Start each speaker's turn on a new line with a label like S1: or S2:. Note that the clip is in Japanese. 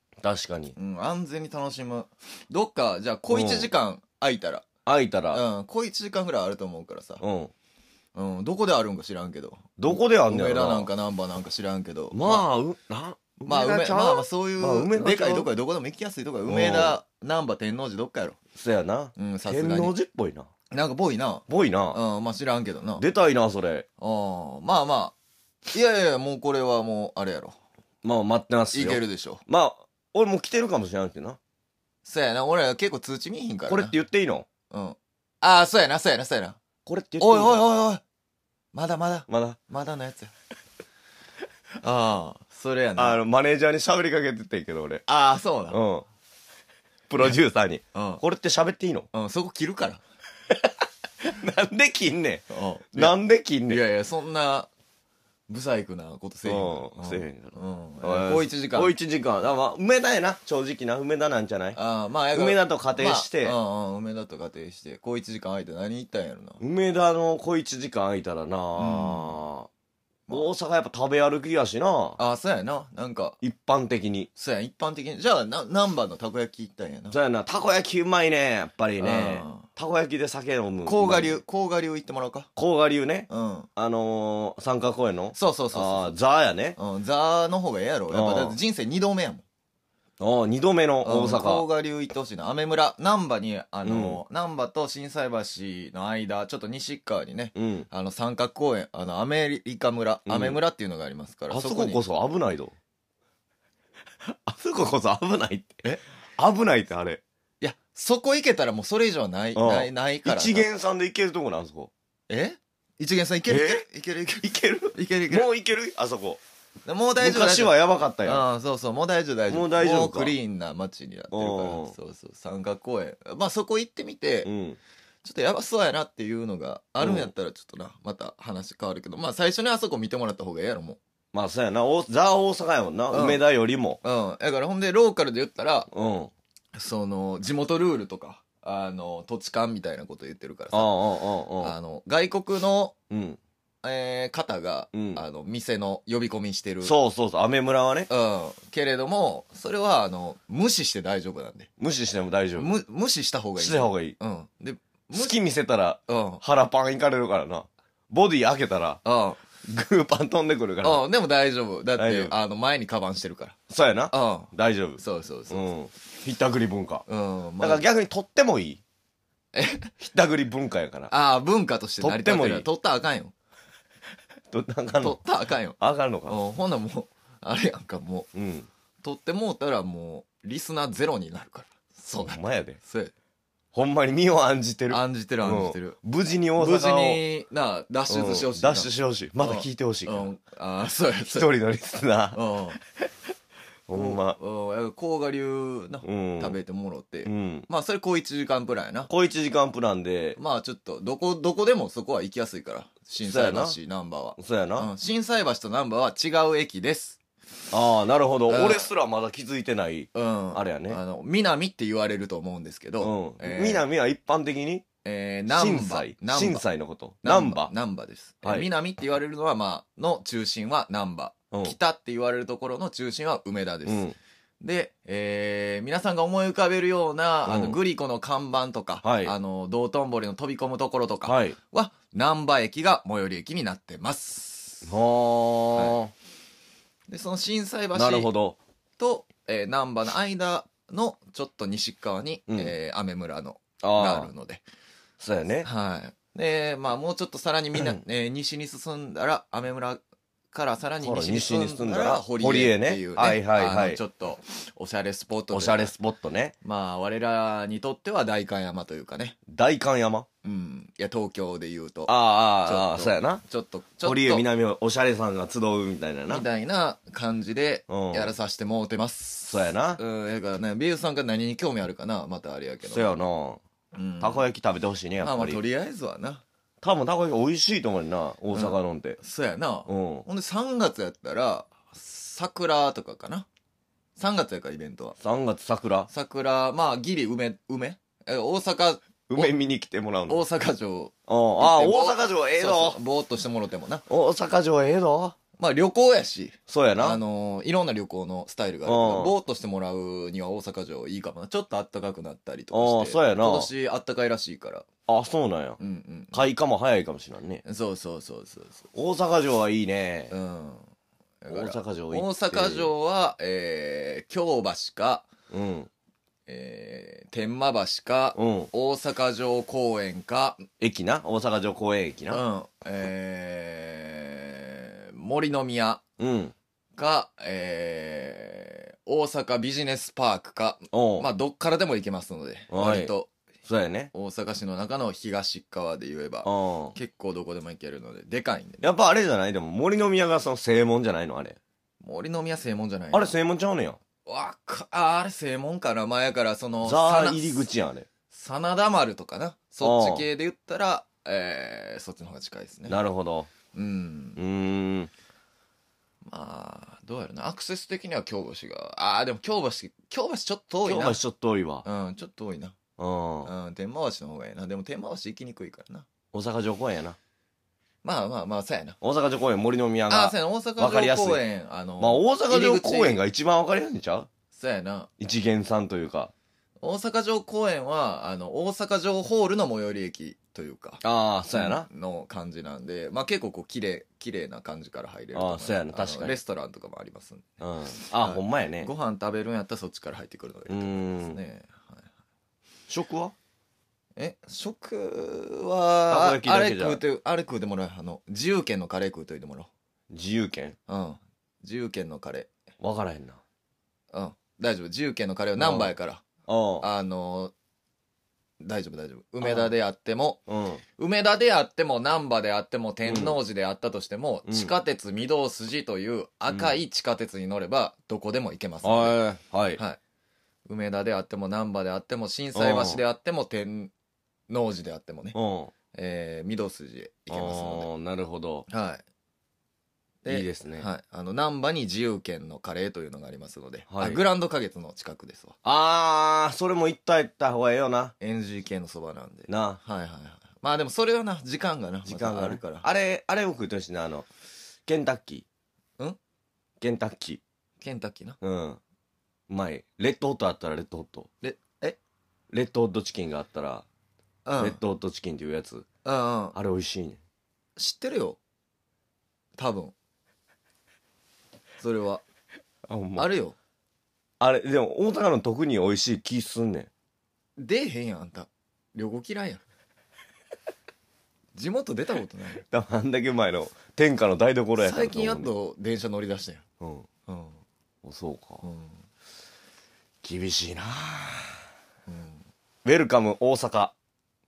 S1: 確かに。
S2: うん、安全に楽しむ。どっか、じゃあ、小一時間空いたら。
S1: 空いたら、
S2: うん、小一時間ぐらいあると思うからさ。
S1: うん。
S2: うん、どこであるんか知らんけど。
S1: どこであんねや
S2: 梅
S1: ろ
S2: 田なんか難波なんか知らんけど。
S1: まあ、う、な、
S2: まあ、
S1: 梅
S2: 梅
S1: 田ちゃう
S2: まあまあ、そういう、
S1: まあ梅田ちゃう
S2: でかいとこやどこでも行きやすいとこや。
S1: ん
S2: 梅田、難波、天王寺どっかやろ。
S1: そやな。
S2: うん、さす
S1: 天
S2: が
S1: 王
S2: に。
S1: 寺っぽいな。
S2: なんか、ぽいな。
S1: ぽいな。
S2: うん、まあ知らんけどな。
S1: 出たいな、それ。
S2: うん、まあまあ。いやいやいや、もうこれはもう、あれやろ。
S1: まあ、待ってます
S2: い
S1: よ。
S2: けるでしょ。
S1: まあ、俺もう来てるかもしれんけどな。
S2: そうやな、俺ら結構通知見えひんからな。
S1: これって言っていいの
S2: うん。ああ、そうやな、そうやな、そうやな。
S1: これって言っていい
S2: おい
S1: の
S2: おいおいおい。まだまだ、
S1: まだ。
S2: まだのやつ や。ああ、それやな。
S1: あ
S2: あ
S1: の、マネージャーに喋りかけててんけど、俺。
S2: あー、そう
S1: う
S2: だ。
S1: ん。プロデューサーに。
S2: うん
S1: これって喋っていいの
S2: うん、そこ切るから。
S1: なんで切んね。
S2: うんん。
S1: なんで切ん
S2: い
S1: ねん。
S2: やいや、そんな、不細工なことせえへんから。
S1: うんせえへんから
S2: うん。小一時間。
S1: お一時間。あまあ、梅田やな。正直な。梅田なんじゃない
S2: ああ、まあ、やから
S1: 梅田と仮定して
S2: まあうんうん、梅田と仮定して。小一時間空いて何言ったんやろな。
S1: 梅田の小一時間空いたらな、大阪やっぱ食べ歩きやしな。
S2: ああ、そうやな。なんか、
S1: 一般的に。
S2: そうや、一般的に。じゃあ、な、何番のたこ焼き行ったんやな。
S1: そうやな。たこ焼きうまいね。やっぱりね
S2: うん。
S1: たこ焼きで酒飲む。
S2: 甲賀流、。甲賀流行ってもらおうか。
S1: 甲賀流ね。
S2: うん。
S1: あのー、三角公園の。
S2: そうそうそう
S1: あ
S2: そ
S1: あー、ザーやね。
S2: う。うん、ザの方がええやろ。やっ
S1: うん
S2: ぱ、だって人生二度目やもん。
S1: ああ、二度目の大
S2: うん甲
S1: 阪。
S2: 賀流行ってほしいな。雨村、難波に、あの、難波と心斎橋の間、ちょっと西側にね、
S1: うん。
S2: あの、三角公園、あの、アメリカ村、
S1: うん
S2: アメ村っていうのがありますから、
S1: あそこ
S2: に
S1: こそ危ないど。 あそここそ危ないって。え危ないってあれ。
S2: いや、そこ行けたらもうそれ以上はない、
S1: うん
S2: ない、ないからな。
S1: 一元さんで行けるとこなんあそこ。
S2: え一元さんいけるいけるいける
S1: 行ける
S2: いけるいけるいけ
S1: もう行けるあそこ。
S2: る。もう大丈夫。
S1: 昔はやばかったよ。
S2: ああ、そうそう、もう大丈夫大丈夫。
S1: もう大丈夫
S2: もう
S1: か
S2: クリーンな街になってるから
S1: おう。
S2: そうそう、三角公園。まあそこ行ってみて、
S1: う
S2: ちょ
S1: ん。
S2: っとやばそうやなっていうのがあるんやったらちょっとな、また話変わるけど、まあ最初にあそこ見てもらった方がええやろ、も
S1: まあそうやな。おザ・大阪やもんな。
S2: うん
S1: 梅田よりも。
S2: う。うん。だからほんで、ローカルで言ったら、
S1: うん。あ
S2: その、地元ルールとか、あの、土地勘みたいなこと言ってるから
S1: あ、あ
S2: さ、
S1: あ、ああ
S2: あ。の、外国の、
S1: うん。
S2: えー方が、
S1: うん
S2: あの、店の呼び込みしてる。
S1: そうそうそう。アメ村はね。
S2: うん。けれども、それは、あの、無視して大丈夫なんで。
S1: 無視しても大丈夫。
S2: む無視した方がいい。
S1: した方がいい。
S2: うん。で、無
S1: 好き見せたら
S2: うん。うん。
S1: 腹パンいかれるからな。ボディ開けたら
S2: うん
S1: グーパン飛んでくるから。
S2: うん。でも大丈夫。だっ
S1: 大丈
S2: て、
S1: 夫
S2: あの、前にカバンしてるか
S1: そうやな。
S2: ら。
S1: 大丈夫
S2: うん。。そうそうそう。
S1: うん。ひったくり文化。
S2: うん。ま
S1: だか
S2: あ
S1: ら逆に取ってもいい。ひったくり文化やから。
S2: ああ、文化として成り立ってるから。
S1: 撮
S2: 取ったらあかんよ。
S1: となんかあん
S2: 取
S1: の
S2: ったらあかんよ。
S1: あかんの
S2: うん
S1: か。。
S2: ほんならもう、あれやんか、も
S1: うん。
S2: う、取ってもうたらもう、リスナーゼロになるから。そうな
S1: ほ
S2: る
S1: ん。まやで。
S2: そうや
S1: ほんまに身を案じてる。
S2: 案じてる案じて
S1: うん
S2: る。
S1: 無事に大阪を。
S2: 無事に、なあ、脱
S1: うん
S2: 出してほしいな。
S1: 脱出してほしい。まだ聞いてほしいから。
S2: うん。ああ、そうや、
S1: 一
S2: そうや。
S1: 人のリスナー。
S2: うん。
S1: ほんま。
S2: うん、やっぱ甲賀流な、
S1: うん。
S2: 食べてもろって。
S1: うん。
S2: まあ、それ高1時間くらいやな。
S1: 小一時間プランで、
S2: まあ、ちょっと、どこ、どこでもそこは行きやすいから。心斎橋、ナンバーは。
S1: そうやな。
S2: うん、心斎橋とナンバーは違う駅です。
S1: ああ、なるほど。
S2: うん
S1: 俺すらまだ気づいてない。
S2: うん。
S1: あれやね
S2: あの、南って言われると思うんですけ
S1: う
S2: ど
S1: ん。。
S2: えー
S1: 南は一般的に
S2: えー、
S1: 震
S2: 南波
S1: 災。。震災のこと。
S2: 南
S1: 南
S2: 波
S1: 波。。
S2: 南波です。えー
S1: はい
S2: 南って言われるのは、まあ、の中心は南波。
S1: うん
S2: 北って言われるところの中心は梅田です。
S1: うん。
S2: で、えー皆さんが思い浮かべるような、あ
S1: う
S2: の、
S1: ん
S2: グリコの看板とか、
S1: はい
S2: あの、道頓堀の飛び込むところとか
S1: はい。
S2: は、難波駅が最寄り駅になってます。
S1: は
S2: で、その心斎
S1: あ。なるほ
S2: 橋
S1: ど。
S2: と、えー、難波の間のちょっと西側に、
S1: うん
S2: えー雨村の、があ
S1: ああ
S2: る。ので、
S1: そうやね。
S2: はい。で、まあ、もうちょっとさらにみんな、
S1: うん
S2: えー西に進んだら、雨村からさらに西に
S1: 西に
S2: 進
S1: 進
S2: ん
S1: ん
S2: だ
S1: だ
S2: ら、
S1: ら
S2: 堀江っていう、ね、
S1: 堀江ねはいはいはい
S2: あのちょっと、おしゃれスポットで
S1: おしゃれスポットね。
S2: まあ、我らにとっては代官山というかね。
S1: 大観山。
S2: うん。いや、東京で言うと。
S1: ああああああ
S2: ちょっと
S1: そうやな
S2: ちょっと、ちょっと、
S1: 堀江南をおしゃれさんが集うみたいなな
S2: みたいな感じで
S1: うん
S2: やらさせてもうてます。
S1: そうやな
S2: うん、だからね、ビールさんが何に興味あるかな、またあれやけど。
S1: そうやな
S2: うん。
S1: たこ焼き食べてほしいねや
S2: まあ
S1: っ
S2: ま
S1: ぱ
S2: あ、
S1: り
S2: とりあえずはな。
S1: 多分たこ焼き美味しいと思うねんな大阪のんて
S2: そうやな。
S1: う
S2: ほ
S1: ん
S2: んで、3月やったら、桜とかかな。3月やから、イベントは。
S1: 3月桜
S2: 桜、まあ、ギリ梅、梅え大阪、
S1: 梅見に来てもらうの
S2: 大阪城。
S1: うんああ
S2: 行
S1: 大
S2: って
S1: 阪城ええ
S2: そう
S1: ぞ
S2: そうぼーっとしてもろてもな。
S1: 大阪城ええぞ
S2: まあ、旅行やし。
S1: そうや
S2: あ
S1: な
S2: のーいろんな旅行のスタイルがあるから、
S1: うん
S2: ぼーっとしてもらうには大阪城いいかもな。ちょっと暖かくなったりと
S1: う
S2: か
S1: ん
S2: して。
S1: そうやな
S2: 今年暖かいらしいから。
S1: あそうなんや
S2: うん
S1: 開花も早いかもしらんね
S2: うん。そうそうそうそうそ
S1: 大阪城はいいね
S2: う。うん。だから
S1: 大阪城行
S2: 大
S1: って
S2: 阪城は、えー、京橋か、
S1: うん
S2: えー、天満橋か、
S1: うん
S2: 大阪城公園か、
S1: 駅な大阪城公園駅
S2: う、
S1: なん
S2: えー、森の宮
S1: うん
S2: か、えー、大阪ビジネスパークか、
S1: おう
S2: まあ、どっからでも行けますので、
S1: はい
S2: 割と
S1: そうやね
S2: 大阪市の中の東側で言えば、
S1: うん
S2: 結構どこでも行けるので、でかいんでね。
S1: やっぱあれじゃないでも森の宮がその正門じゃないのあれ
S2: 森の宮正門じゃないの
S1: あれ正門ちゃうのや
S2: わか、ああれ正門かな前やから、その、
S1: ザ
S2: さな
S1: 入り。口やんあれ
S2: 真田丸とかな。そっち系で言ったら、えー、そっちの方が近いですね。
S1: なるほど
S2: うん
S1: う。ーん
S2: まあ、どうやろな。アクセス的には京橋が。ああ、でも京橋、京橋ちょっと遠い
S1: 今
S2: な
S1: 日。ちょっと多いわ
S2: うん、ちょっと多いな。
S1: うん大
S2: うん、天満橋の方がええな。でも天満橋行きにくいからな。
S1: 阪城公園やな
S2: まあまあまあ、そうやな。
S1: 大阪城公園森の宮
S2: ああ、
S1: が
S2: そうやな。大
S1: わかり
S2: 阪
S1: やす
S2: 城
S1: い
S2: 公園、あの、
S1: まあ大阪城公園
S2: が。
S1: が一番わかりやすいんちゃう
S2: そうやな。
S1: 一元さんというか
S2: 大阪城公園は、あの、大阪城ホールの最寄り駅というか。
S1: ああ
S2: の感じなんで、まあ結構こう綺麗綺麗な感じから入れると思います
S1: あーそうやな
S2: の
S1: 確かに
S2: レストランとかもありますんで、
S1: うんあほんまやね
S2: ご飯食べるんやったらそっちから入ってくるのがいいと思いますね、はい、
S1: 食は
S2: え食
S1: たこ
S2: は
S1: 焼き
S2: ああ
S1: だ
S2: れ
S1: けじゃ
S2: 食うてあれ食うてもらうあの自由軒のカレー食うといてもら
S1: 自由券
S2: おううん自由軒のカレ
S1: わからへんな
S2: ーうん大丈夫自由軒のカレーは何杯から
S1: う
S2: あのー大丈夫大丈夫梅田であっても
S1: んうん
S2: 梅田であっても難波であっても天王寺であったとしても、
S1: うん
S2: 地下鉄御堂筋という赤い地下鉄に乗ればどこでも行けますので、
S1: はいはい
S2: はい、梅田であっても難波であっても心斎橋であっても天王寺であってもね、
S1: うん
S2: えー、御堂筋へ行けますの
S1: あーなるほど
S2: ではい
S1: いいですね
S2: はい、あの難波に自由軒のカレーというのがありますので、
S1: はい
S2: あグランド花月の近くですわ
S1: あーそれも行った行った方がええよな
S2: NGK のそばなんで
S1: な
S2: はいはいはいまあでもそれはな時間がな
S1: 時間が
S2: また
S1: あ
S2: あ
S1: る
S2: る
S1: か
S2: からら
S1: あれあれを食うとほしいなあのケンタッキー
S2: ん
S1: ケンタッキー
S2: ケンタッキーな
S1: うん。うまい。レッドホットあったらレッドホット。
S2: レえ
S1: レッドホットチキンがあったら、
S2: うん
S1: レッドホットチキンっていうやつ。
S2: うんうん
S1: あれ美味しいね。
S2: 知ってるよ多分それは
S1: あ、ほん
S2: あ
S1: あれ
S2: るよ
S1: あれ、でも大阪の特に美味しい気すんねん。
S2: 出えへんやんあんた旅行嫌いやん地元出たことないよ
S1: だからあんだけ前の天下の台所やから
S2: 最近やっ
S1: 思
S2: と電車乗り出したやん
S1: うねん。
S2: うん
S1: うん。そうか
S2: う。ん
S1: 厳しいな
S2: うん
S1: ウェルカム大阪。